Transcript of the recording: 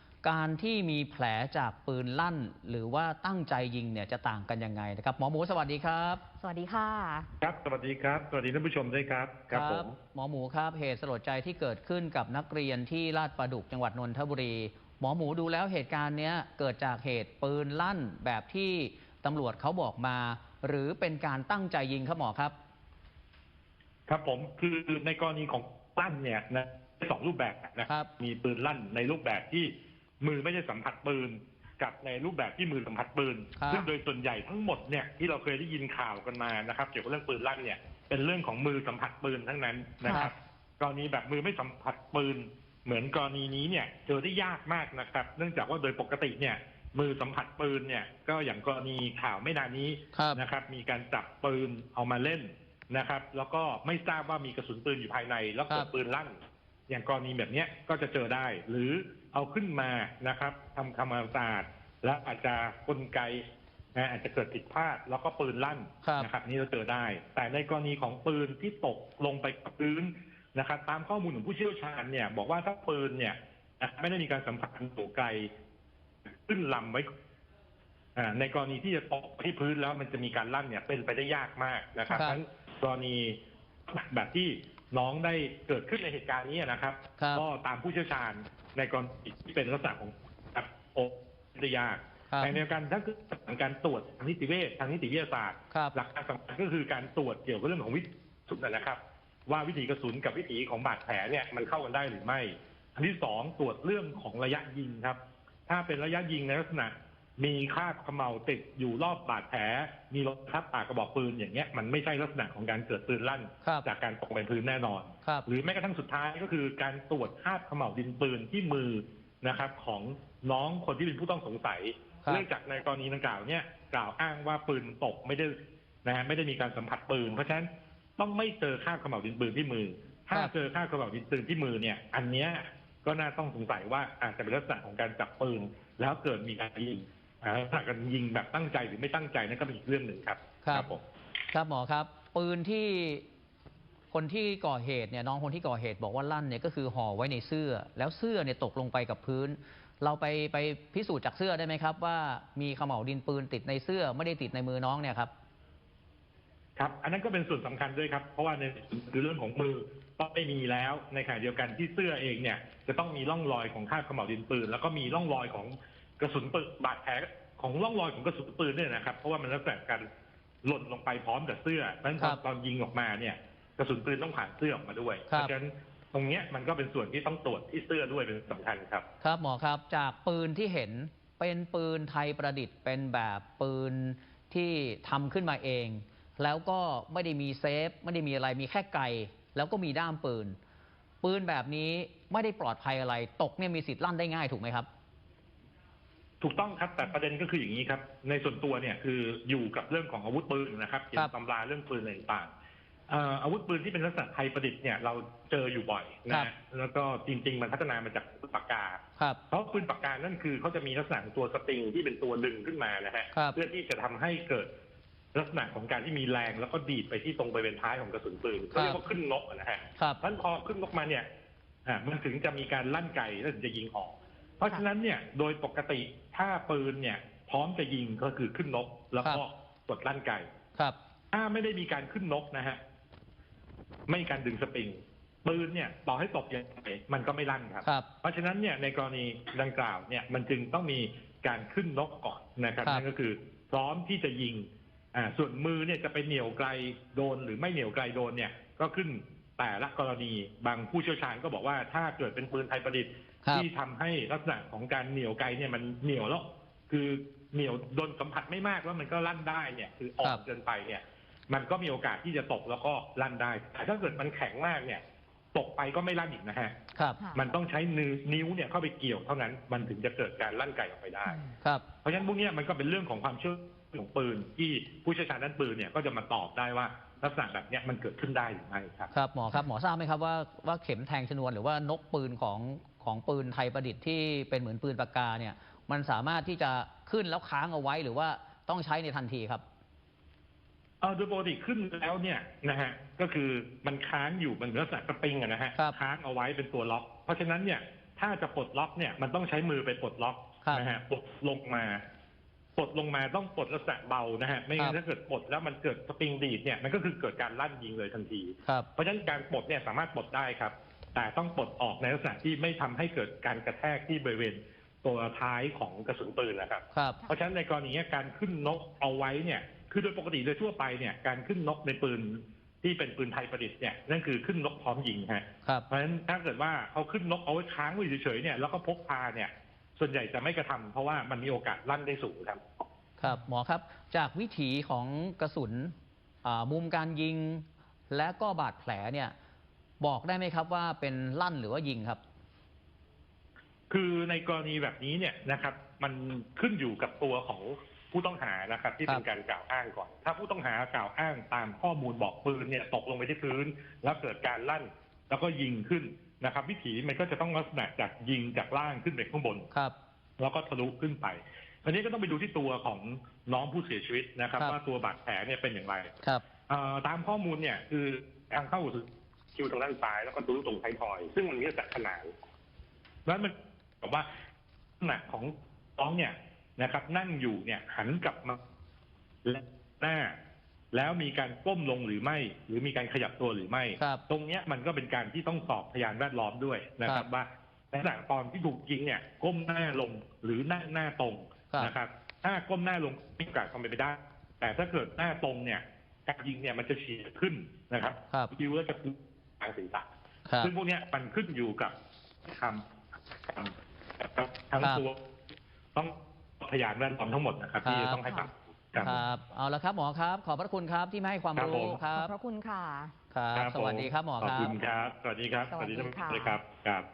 การที่มีแผลจากปืนลั่น หรือว่าตั้งใจยิงเนี่ยจะต่างกันยังไงนะครับหมอหมูสวัสดีครับ สวัสดีค่ะ ครับ สวัสดีครับ สวัสดีท่านผู้ชมด้วยครับครับผมหมอหมูครับเหตุสลดใจที่เกิดขึ้นกับนักเรียนที่ลาดประดุกจังหวัดนนทบุรี หมอหมูดูแล้วเหตุการณ์เนี้ยเกิดจากเหตุปืนลั่นแบบที่ตำรวจเขาบอกมา หรือเป็นการตั้งใจยิงครับหมอครับ ครับผมคือในกรณีของลั่นเนี่ยนะสองรูปแบบนะครับ มีปืนลั่นในรูปแบบที่ มือไม่ได้สัมผัสปืน กับในรูปแบบที่มือสัมผัสปืน ครับ ซึ่งโดยส่วนใหญ่ทั้งหมดเนี่ยที่เราเคยได้ยินข่าวกันมานะครับ เกี่ยวกับเรื่องปืนลั่นเนี่ยเป็นเรื่องของมือสัมผัสปืนทั้งนั้นนะครับ กรณีแบบมือไม่สัมผัสปืน เหมือนกรณีนี้เนี่ยเจอได้ยากมากนะครับ เนื่องจากว่าโดยปกติเนี่ยมือสัมผัสปืนเนี่ยก็อย่างกรณีข่าวไม่นานนี้ ครับ นะครับมีการจับปืนเอามาเล่นนะครับ แล้วก็ไม่ทราบว่ามีกระสุนปืนอยู่ภายใน แล้วเกิครัดบปืนลั่น อย่างกรณีแบบเนี้ยก็จะเจอได้ หรือเอาขึ้นมานะครับทำความสะอาดและอาจจะกลไกนะอาจจะเกิดผิดพลาดแล้วก็ปืนลั่นครับนะครับ นี่เราเจอได้ แต่ในกรณีของปืนที่ตกลงไปกับพื้นนะครับ ตามข้อมูลของผู้เชี่ยวชาญเนี่ย บอกว่าถ้าปืนเนี่ยนะไม่ได้มีการสัมผัสกันตัวไกล ขึ้นลำไว้อ่าในกรณีที่จะตกที่พื้นแล้วมันจะมีการลั่นเนี่ยเป็นไปได้ยากมากนะครับครับทั้งกรณีแบบที่ น้องได้เกิดขึ้นในเหตุการณ์นี้นะครับ ครับ ก็ตามผู้เชี่ยวชาญในกรณีที่เป็นลักษณะของแบบโอกได้ยากครับแต่ในการถ้าคือการตรวจทางนิติเวชทางนิติวิทยาศาสตร์ ครับ หลักการสำคัญก็คือการตรวจเกี่ยวกับเรื่องของวิถีกระสุนนะครับ ว่าวิถีกระสุนกับวิถีของบาดแผลเนี่ยมันเข้ากันได้หรือไม่ อันที่สองตรวจเรื่องของระยะยิงครับ ถ้าเป็นระยะยิงในลักษณะ มีคราบเขม่าติดอยู่รอบบาดแผล มีรอยทับปากกระบอกปืนอย่างเงี้ยมันไม่ใช่ลักษณะของการเกิดปืนลั่น ครับจากการตกไปพื้นแน่นอน ครับ หรือแม้กระทั่งสุดท้ายก็คือการตรวจคราบเขม่าวดินปืนที่มือนะครับ ของน้องคนที่เป็นผู้ต้องสงสัยครับ เนื่องจากในกรณีดังกล่าวเนี่ยกล่าวอ้างว่าปืนตกไม่ได้นะฮะไม่ได้มีการสัมผัสปืน เพราะฉะนั้นต้องไม่เจอคราบเขม่าวดินปืนที่มือ ถ้าครับเจอคราบเขม่าวดินปืนที่มือเนี่ย อันเนี้ยก็น่าต้องสงสัยว่าอาจจะเป็นลักษณะของการจับปืน แล้วเกิดมีการยิง อ่าลักการยิงแบบตั้งใจหรือไม่ตั้งใจนั่นก็เป็นอีกเรื่องหนึ่งครับครับผมครับหมอครับ ปืนที่คนที่ก่อเหตุเนี่ยน้องคนที่ก่อเหตุบอกว่าลั่นเนี่ยก็คือห่อไว้ในเสื้อ แล้วเสื้อเนี่ยตกลงไปกับพื้น เราไปไปพิสูจน์จากเสื้อได้ไหมครับ ว่ามีเขม่าวดินปืนติดในเสื้อไม่ได้ติดในมือน้องเนี่ยครับครับ อันนั้นก็เป็นส่วนสำคัญด้วยครับ เพราะว่าในคือเรื่องของมือต้องไม่มีแล้วในขณะเดียวกันที่เสื้อเองเนี่ย จะต้องมีร่องรอยของคราบเขม่าวดินปืน แล้วก็มีร่องรอยของ กระสุนปืนบาดแผลของร่องรอยของกระสุนปืนเนี่ยนะครับเพราะว่ามันลักษณะการหล่นลงไปพร้อมกับเสื้อเพราะฉะนั้นครับตอนยิงออกมาเนี่ยกระสุนปืนต้องผ่านเสื้อออกมาด้วยครัเพบราะฉะนั้นตรงเนี้ยมันก็เป็นส่วนที่ต้องตรวจที่เสื้อด้วยเป็นสำคัญครับ ครับหมอครับจากปืนที่เห็นเป็นปืนไทยประดิษฐ์เป็นแบบปืนที่ทำขึ้นมาเอง แล้วก็ไม่ได้มีเซฟ ไม่ได้มีอะไรมีแค่ไกแล้วก็มีด้ามปืน ปืนแบบนี้ไม่ได้ปลอดภัยอะไร ตกเนี่ยมีสิทธิ์ลั่นได้ง่ายถูกไหมครับ ถูกต้องครับแต่ประเด็นก็คืออย่างนี้ครับ ในส่วนตัวเนี่ยคืออยู่กับเรื่องของอาวุธปืนนะครับเกี่ยวกับตำราเรื่องปืนอะไรต่างๆเอ่ออาวุธปืนที่เป็นลักษณะไทยประดิษฐ์เนี่ยเราเจออยู่บ่อยครันะบ แล้วก็จริง ๆ มันพัฒนามาจากปืนปากกา ครับ เพราะปืนปากกานั่นคือเขาจะมีลักษณะของตัวสปริงที่เป็นตัวดึงขึ้นมานะฮะครับเพื่อที่จะทำให้เกิดลักษณะของการที่มีแรงแล้วก็ดีดไปที่ตรงบริเวณท้ายของกระสุนปืนเขาเรียกว่าขึ้นนกนะฮะครับ เพราะฉะนั้นพอขึ้นนกมาเนี่ยอ่ามันถึงจะมีการลั่นไกแล้วถึงจะยิงออก เพราะฉะนั้นเนี่ยโดยปกติถ้าปืนเนี่ย พร้อมจะยิงก็คือขึ้นนก แล้วก็กดลั่นไกครับ ถ้าไม่ได้มีการขึ้นนกนะฮะไม่มีการดึงสปริงปืนเนี่ยต่อให้ตกยังไงมันก็ไม่ลั่นครับครับเพราะฉะนั้นเนี่ยในกรณีดังกล่าวเนี่ยมันจึงต้องมีการขึ้นนกก่อนนะครับครับนั่นก็คือ พร้อมที่จะยิงอ่าส่วนมือเนี่ยจะไปเหนี่ยวไกลโดนหรือไม่เหนี่ยวไกลโดนเนี่ยก็ขึ้น แต่ละกรณีบางผู้เชี่ยวชาญก็บอกว่าถ้าเกิดเป็นปืนไทยประดิษฐ์ครับ ที่ทำให้ลักษณะของการเหนี่ยวไกลเนี่ยมันเหนี่ยวแล้ว คือเหนี่ยวโดนสัมผัสไม่มากแล้วมันก็ลั่นได้เนี่ย คืออ่อครันบ เกินไปเนี่ย มันก็มีโอกาสที่จะตกแล้วก็ลั่นได้ แต่ถ้าเกิดมันแข็งมากเนี่ย ตกไปก็ไม่ลั่นอีกนะฮะ ครับ ค่ะ มันต้องใช้นิ้วนิ้วเนี่ยเข้าไปเกี่ยวเท่านั้นมันถึงจะเกิดการลั่นไกออกไปได้ ครับ เพราะฉะนั้นพวกเนี้ยมันก็เป็นเรื่องของความเชื่อของปืนที่ผู้เชี่ยวชาญด้านปืนเนี่ยก็จะมาตอบได้ว่า ลักษณะแบบเนี้ยมันเกิดขึ้นได้หรือไม่ครับ ครับหมอครับหมอทราบไหมครับว่าว่าเข็มแทงชนวนหรือว่านกปืนของของปืนไทยประดิษฐ์ที่เป็นเหมือนปืนปากกาเนี่ย มันสามารถที่จะขึ้นแล้วค้างเอาไว้หรือว่าต้องใช้ในทันทีครับ เออโดยปกติขึ้นแล้วเนี่ยนะฮะก็คือมันค้างอยู่มันเหมือนลักษณะสปริงอะนะฮะครับค้างเอาไว้เป็นตัวล็อก เพราะฉะนั้นเนี่ยถ้าจะปลดล็อกเนี่ยมันต้องใช้มือไปปลดล็อกครับ นะฮะปลดลงมา ปลดลงมาต้องปลดลักษณะเบานะฮะไม่งั้ครันบถ้าเกิดปลดแล้วมันเกิดสปริงดีดเนี่ยมันก็คือเกิดการลั่นยิงเลยทันที ครับ เพราะฉะนั้นการปลดเนี่ยสามารถปลดได้ครับ แต่ต้องปลดออกในลักษณะที่ไม่ทำให้เกิดการกระแทกที่บริเวณตัวท้ายของกระสุนปืนนะครับ ครับ เพราะฉะนั้นในกรณีเนี้ยการขึ้นนกเอาไว้เนี่ย คือโดยปกติโดยทั่วไปเนี่ยการขึ้นนกในปืนที่เป็นปืนไทยประดิษฐ์เนี่ยนั่นคือขึ้นนกพร้อมยิงฮะ ครับ เพราะฉะนั้นถ้าเกิดว่าเขาขึ้นนกเอาไว้ค้างไว้เฉยๆเนี่ยแล้วก็พกพาเนี่ย ส่วนใหญ่จะไม่กระทำเพราะว่ามันมีโอกาสลั่นได้สูงครับ ครับหมอครับ จากวิถีของกระสุนอ่ามุมการยิง และก็บาดแผลเนี่ยบอกได้ไหมครับว่าเป็นลั่นหรือว่ายิงครับ คือในกรณีแบบนี้เนี่ยนะครับ มันขึ้นอยู่กับตัวของผู้ต้องหานะครับ ที่เป็นครับการกล่าวอ้างก่อน ถ้าผู้ต้องหากล่าวอ้างตามข้อมูลบอกปืนเนี่ยตกลงไปที่พื้น แล้วเกิดการลั่นแล้วก็ยิงขึ้น นะครับ วิถีมันก็จะต้องลักษณะจากยิงจากล่างขึ้นไปข้างบน ครับ แล้วก็ทะลุขึ้นไปอันนี้ก็ต้องไปดูที่ตัวของน้องผู้เสียชีวิตนะครับ ครับ ว่าตัวบาดแผลเนี่ยเป็นอย่างไรครับ เอ่อตามข้อมูลเนี่ยคือทางเข้าคิวตรงด้านซ้ายแล้วก็ทะลุตรงท้ายทอย ซึ่งมันมีลักษณะขนานแล้วมันบอกว่าลักษณะของน้องเนี่ยนะครับ นั่งอยู่เนี่ยหันกลับมาและหน้า แล้วมีการก้มลงหรือไม่ หรือมีการขยับตัวหรือไม่ ครับตรงเนี้ยมันก็เป็นการที่ต้องสอบพยานแวดล้อมด้วยนะคครัรับบว่าลักษณะตอนที่ถูกยิงเนี่ยก้มหน้าลงหรือหน้าหน้าตรงครับ นะครับ ถ้าก้มหน้าลงมีโอกาสความเป็นไปได้ แต่ถ้าเกิดหน้าตรงเนี่ยการยิงเนี่ยมันจะเฉียงขึ้นนะครับครับคิวแล้วจะคือทางศีรษะ ครับ ซึ่งพวกเนี้ยมันขึ้นอยู่กับคำคำทั้งครับ ตัว ต้องพยานแวดล้อมทั้งหมดนะครับ ที่ครับจะต้องให้ปาก คครับรับเอาละครับหมอครับ ขอบพระคุณครับที่มาให้ความครับผรู้มครัขอบบพระคุณค่ะ ครับ ครับสวัสดีครับหมอขอบครัคุบณครับ สวัสดีครับ สวัสดีท่านค่ะผู้ชมเลยครับครับ